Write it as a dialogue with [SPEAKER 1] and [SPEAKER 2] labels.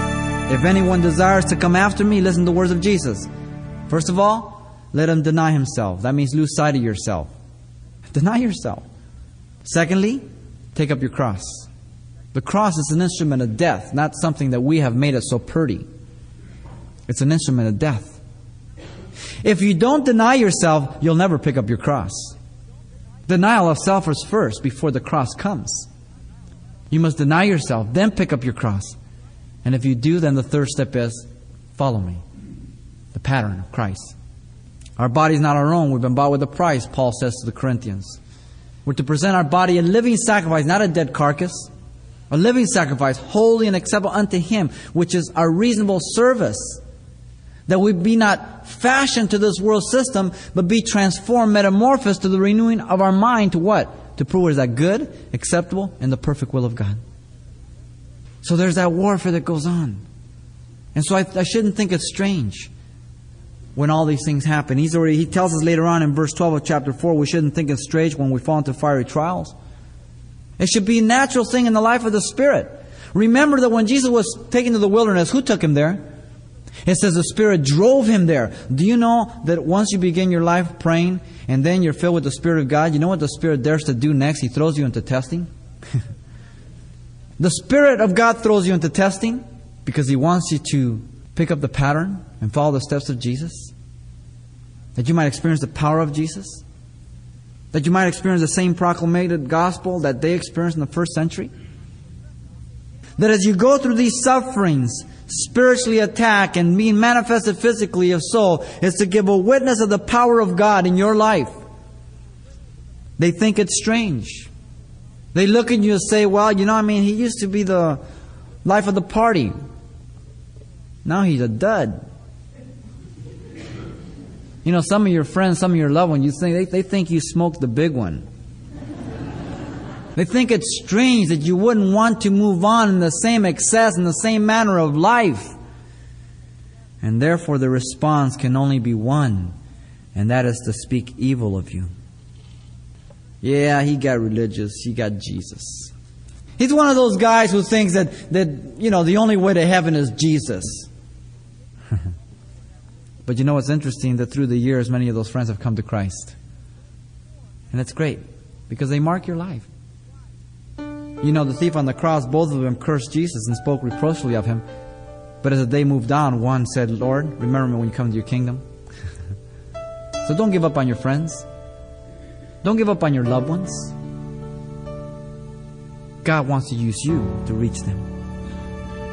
[SPEAKER 1] If anyone desires to come after me, listen to the words of Jesus. First of all, let him deny himself. That means lose sight of yourself. Deny yourself. Secondly, take up your cross. The cross is an instrument of death, not something that we have made it so pretty. It's an instrument of death. If you don't deny yourself, you'll never pick up your cross. Denial of self is first before the cross comes. You must deny yourself, then pick up your cross. And if you do, then the third step is follow me. The pattern of Christ. Our body is not our own. We've been bought with a price, Paul says to the Corinthians. We're to present our body a living sacrifice, not a dead carcass. A living sacrifice, holy and acceptable unto Him, which is our reasonable service. That we be not fashioned to this world system, but be transformed, metamorphosed to the renewing of our mind to what? To prove is that good, acceptable, and the perfect will of God. So there's that warfare that goes on. And so I, I shouldn't think it's strange when all these things happen. He's already, he tells us later on in verse 12 of chapter 4, we shouldn't think it strange when we fall into fiery trials. It should be a natural thing in the life of the Spirit. Remember that when Jesus was taken to the wilderness, who took him there? It says the Spirit drove him there. Do you know that once you begin your life praying and then you're filled with the Spirit of God, you know what the Spirit dares to do next? He throws you into testing. the Spirit of God throws you into testing because He wants you to pick up the pattern and follow the steps of Jesus? That you might experience the power of Jesus? That you might experience the same proclamated gospel that they experienced in the first century? That as you go through these sufferings, spiritually attacked and being manifested physically, of soul, is to give a witness of the power of God in your life. They think it's strange. They look at you and say, well, you know, I mean, he used to be the life of the party. Now he's a dud. You know, some of your friends, some of your loved ones, you think they, they think you smoked the big one. They think it's strange that you wouldn't want to move on in the same excess, in the same manner of life. And therefore, the response can only be one, and that is to speak evil of you. Yeah, he got religious, he got Jesus. He's one of those guys who thinks that, that you know, the only way to heaven is Jesus. But you know what's interesting? That through the years, many of those friends have come to Christ. And it's great because they mark your life. You know, the thief on the cross, both of them cursed Jesus and spoke reproachfully of him. But as the day moved on, one said, Lord, remember me when you come to your kingdom. so don't give up on your friends. Don't give up on your loved ones. God wants to use you to reach them.